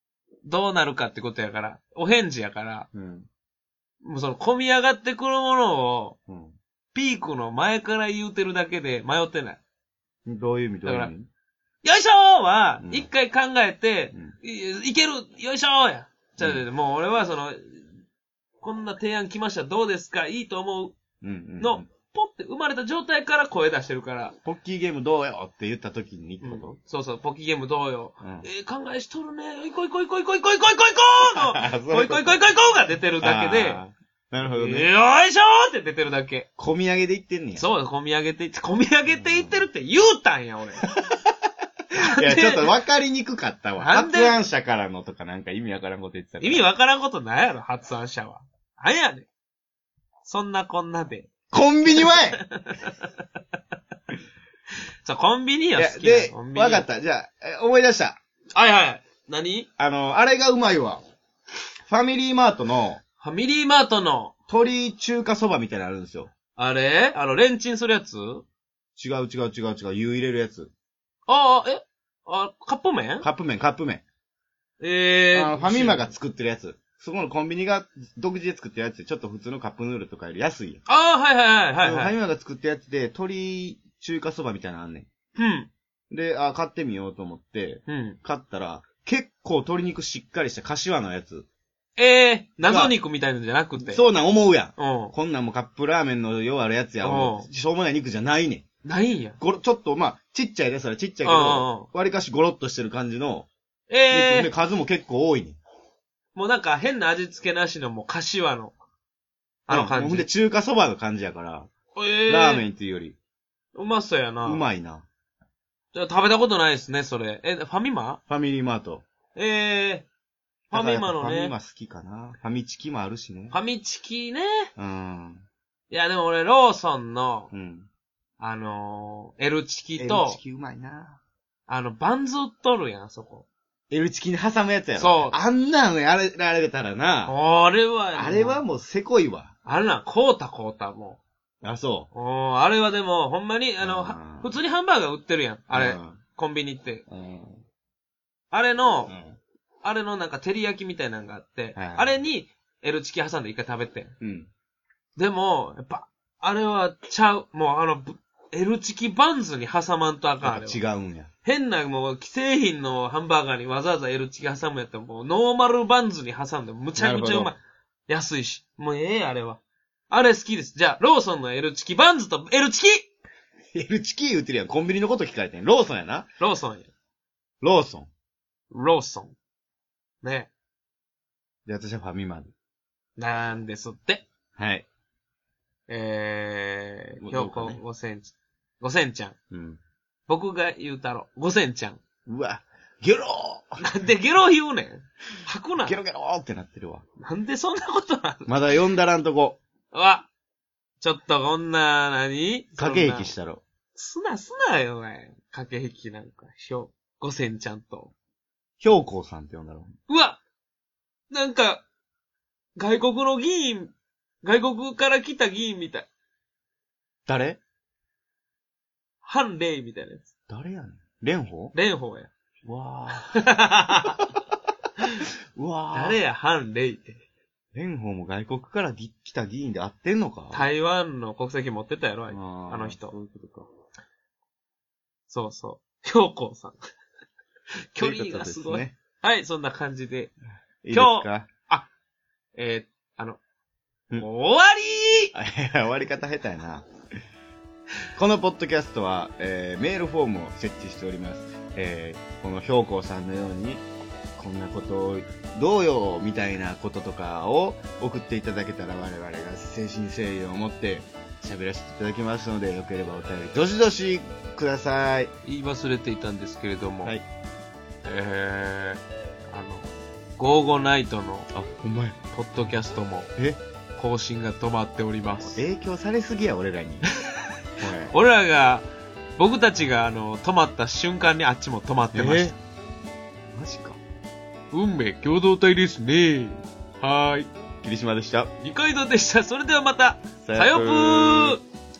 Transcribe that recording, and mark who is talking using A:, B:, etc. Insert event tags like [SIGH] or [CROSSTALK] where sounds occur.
A: どうなるかってことやから、お返事やから、
B: うん。
A: もうその、込み上がってくるものを、
B: うん。
A: ピークの前から言うてるだけで迷ってない。
B: どういう意味どういう意
A: だか
B: 味
A: よいしょーは
B: う、ん
A: 一回考えて、いいけるよいしょーやじゃあ、
B: う
A: もう俺はその、こんな提案来ました、どうですかいいと思う
B: うんうん。
A: の、ポって生まれた状態から声出してるから、
B: ポッキーゲームどうよって言った時にってこと、
A: そうそう、ポッキーゲームどうよ。
B: うん
A: えー、考えしとるね。いこいこいこいこいこいこいこいこ
B: あ [LAUGHS] そういう
A: の、
B: こと
A: こいこいこいこいこが出てるだけで、
B: あー。なるほどね。
A: よいしょーって出てるだけ。
B: 込み上げで言ってんねや。
A: そう、込み上げていって、込み上げていってるって言うたんや、俺。
B: [LAUGHS] いや、ちょっと分かりにくかったわ。
A: なんで
B: 発案者からのとかなんか意味わからんこと言ってたから。
A: 意味わからんことないやろ、発案者は。なんやねん。そんなこんなで。
B: コンビニ前い
A: そう、コンビニよ、
B: や
A: 好きな
B: で、
A: コンビ
B: 分
A: ニよ。
B: かった。じゃあ、え思い出した。
A: た。はいはい。何
B: あの、あれがうまいわ。ファミリーマートの
A: ファミリーマートの、
B: 鶏中華そばみたいなのあるんですよ。
A: あれあの、レンチンするやつ
B: 違う違う違う違う。湯入れるやつ。
A: ああ、えあ、カップ麺
B: カップ麺、カップ麺。
A: ええ
B: あのファミマが。作ってるやつ。そこのコンビニが独自で作ってるやつで、ちょっと普通のカップヌードルとかより安いやん。
A: ああ、はいはいはいはい、は
B: ファ
A: い。
B: ミマが作ったやつで、鶏中華そばみたいなのあんね
A: うん。
B: ん。で、あ、買ってみようと思って、
A: うん。
B: 買ったら、結構鶏肉しっかりした柏のやつ。
A: ええ謎肉みたいなのじゃなくて。う。
B: そうなん思うやん。
A: うん。
B: こんなんもうカップラーメンのようあるやつや。
A: うん
B: もうしょうもない肉じゃないねん。
A: ないんや。
B: ごろ、ちょっとまあ、ちっちゃいで、それちっちゃいけ
A: うんうんうん
B: ど、割かしゴロっとしてる感じの、
A: え
B: 肉
A: え
B: で数も結構多いねん。
A: もうなんか変な味付けなしのもう柏の、あの
B: うん
A: 感
B: ほん
A: じ。
B: で中華そばの感じやから、
A: ええ
B: ラーメンっていうより、
A: うまそうやな。
B: うまいな。
A: じゃあ食べたことないですね、それ。え、ファミマ
B: ファミリーマート。
A: ええファミマの
B: ファミ
A: ね
B: マ。好きかな。ファミチキもあるしね
A: フ。ァミチキね。
B: うん。
A: いや、でも俺、ローソンの
B: うん。
A: あのー、L チキ
B: L
A: と
B: チ、キうまいな
A: あの、バンズ売っとるやん、そこ。
B: L チキに挟むやつやろ。
A: そう
B: あんなんやれられたらな、
A: あれは、
B: あれはもうせこいわ。
A: あれな、こうたこうた、も。
B: あ、そう
A: おーあれはでも、ほんまに、あの、
B: うん
A: は普通にハンバーガー売ってるやん。
B: う。
A: あれ
B: う、ん
A: コンビニって。
B: うん
A: あれの、
B: うん
A: あれのなんか照り焼きみたいなのがあって、
B: はいはい
A: あれに L チキ挟んで一回食べてん。
B: うん。
A: でも、やっぱ、あれはちゃう。もうあの、ぶ L チキバンズに挟まんとあかん。あ
B: やっ
A: れ
B: ぱ
A: は
B: 違うんや。
A: 変な、もう、既製品のハンバーガーにわざわざ L チキ挟むやったら、もう、ノーマルバンズに挟んで、むちゃくちゃう
B: な
A: ま
B: る
A: い。安いし。もうええ、あれは。あれ好きです。じゃあ、ローソンの L チキバンズと L チキ
B: L チキ言ってるやん。コンビニのこと聞かれてん。ローソンやな。
A: ローソンや。
B: ローソン。
A: ローソン。ね。
B: で、私はファミマで。
A: なんですって。
B: はい。
A: えー、
B: もう
A: 標
B: ど
A: 高
B: うかね
A: 5センチ。5センちゃん。
B: うん。
A: 僕が言うたろ。5センちゃん。
B: うわ、ゲロ
A: なんでゲロ言うねん。吐くな
B: ー。ゲロゲローってなってるわ。
A: なんでそんなことな
B: まだ読んだらんとこ。
A: の [LAUGHS] わ、ちょっとこんな、何。
B: 駆け引きしたたろ。
A: すなすなよ、お前。駆け引きなんか、ひょ、五千ちゃんと。
B: 氷光さんって呼んだろ。
A: うわなんか、外国の議員、外国から来た議員みたい。
B: 誰
A: 反霊みたいなやつ。
B: 誰やねん。蓮舫
A: 蓮舫や。
B: うわー。 [LAUGHS] うわー。
A: 誰や、反霊って。
B: 蓮舫も外国からぎ来た議員で会ってんのか
A: 台湾の国籍持ってたやろ、あいつ
B: あー
A: あの人
B: そういうことか。
A: そうそう。標高
B: [LAUGHS]
A: さん。距離がすご
B: と
A: い。
B: うこ
A: はい、そんな感じで。
B: とですね。いいですか
A: えー、あの、
B: うん
A: 終わり
B: あいや [LAUGHS] 終わり方下手やな。このポッドキャストは、えーメールフォームを設置しております。えーこの標高さんのように、こんなことを、どうよ、みたいなこととかを送っていただけたら我々が精神誠意を持って喋らせていただきますので、よければお便り、どしどしください。
A: 言い忘れていたんですけれども、
B: はい
A: えー、あの、ゴーゴナイトの
B: あ、ほんまや。
A: ポッドキャストも
B: え
A: 更新が止まっております。
B: 影響されすぎや、俺 [LAUGHS] らに。おい
A: 俺らが、僕たちがあの止まった瞬間にあっちも止まってました。
B: マジか。
A: 運命共同体ですね。はーい。
B: 霧島でした。
A: 二階堂でした。それではまた、
B: さ
A: さよぷー